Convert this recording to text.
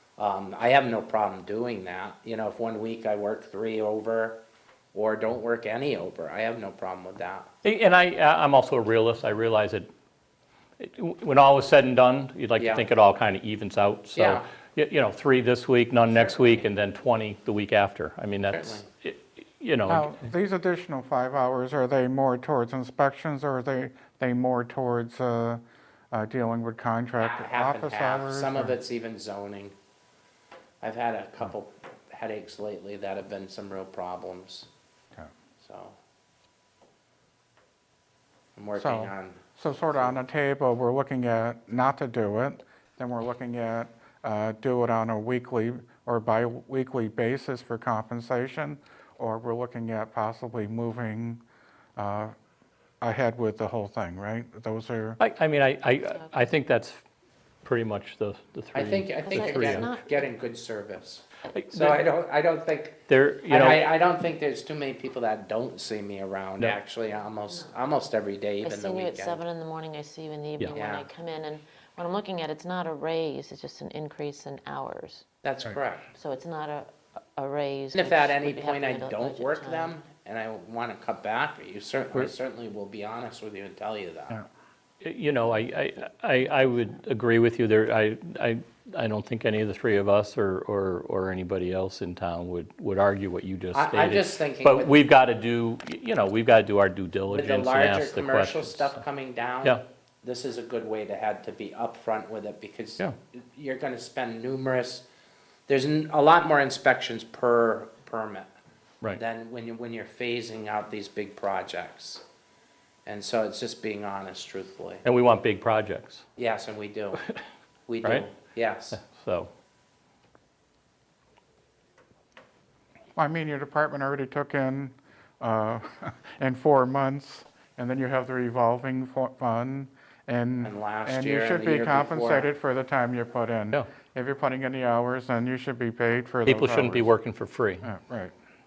um, I have no problem doing that. You know, if one week I work three over or don't work any over, I have no problem with that. And I, uh, I'm also a realist. I realize that it- when all is said and done, you'd like Yeah. to think it all kind of evens out. So, Yeah. y- you know, three this week, none next week, and then 20 the week after. I mean, that's, y- you know, Now, these additional five hours, are they more towards inspections or are they, they more towards uh, uh, dealing with Ha- contract Half and office half, hours? some of or- it's even zoning. I've had a couple headaches lately that have been some real problems, Okay. so. I'm working So- on, So sort of on the table, we're looking at not to do it, then we're looking at uh, do it on a weekly or bi-weekly basis for compensation, or we're looking at possibly moving uh, ahead with the whole thing, right? Those are, I, I mean, I, I, I think that's pretty much the, the three. I think, I the think three again, of- getting, getting good service. Like, So I don't, I don't think, There, you and know, I, I don't think there's too many people that don't see me around, No. actually, almost, almost every day, I even see the you at weekend. seven in the morning, I see you in the evening when Yeah. I come in, and what I'm looking at, it's not a raise, it's just an increase in hours. That's correct. So it's not a, a raise. And if which at any would be point I happening at don't budget work time. them, and I wanna cut back, you certainly, I certainly will be honest with you and tell you that. you know, I, I, I, I would agree with you there. I, I, I don't think any of the three of us or, or, or anybody else in town would, would argue what you just I- I'm stated. just thinking with- But we've got to do, you know, we've got to do our due With the diligence and larger ask the commercial questions. stuff coming down. Yeah. This is a good way to have, to be upfront with it, because Yeah. you're gonna spend numerous, there's n- a lot more inspections per permit. Right. than when you, when you're phasing out these big projects. And so it's just being honest, truthfully. And we want big projects, Yes, and we do. We do, Right? yes. so. I mean, your department already took in, uh, in four months, and then you have the revolving fo- fund, and. And last year and you the should be year before. compensated for the time you put in. Yeah. If you're putting in the hours, then you should be paid for those hours. People shouldn't be working for free. Yeah, Right.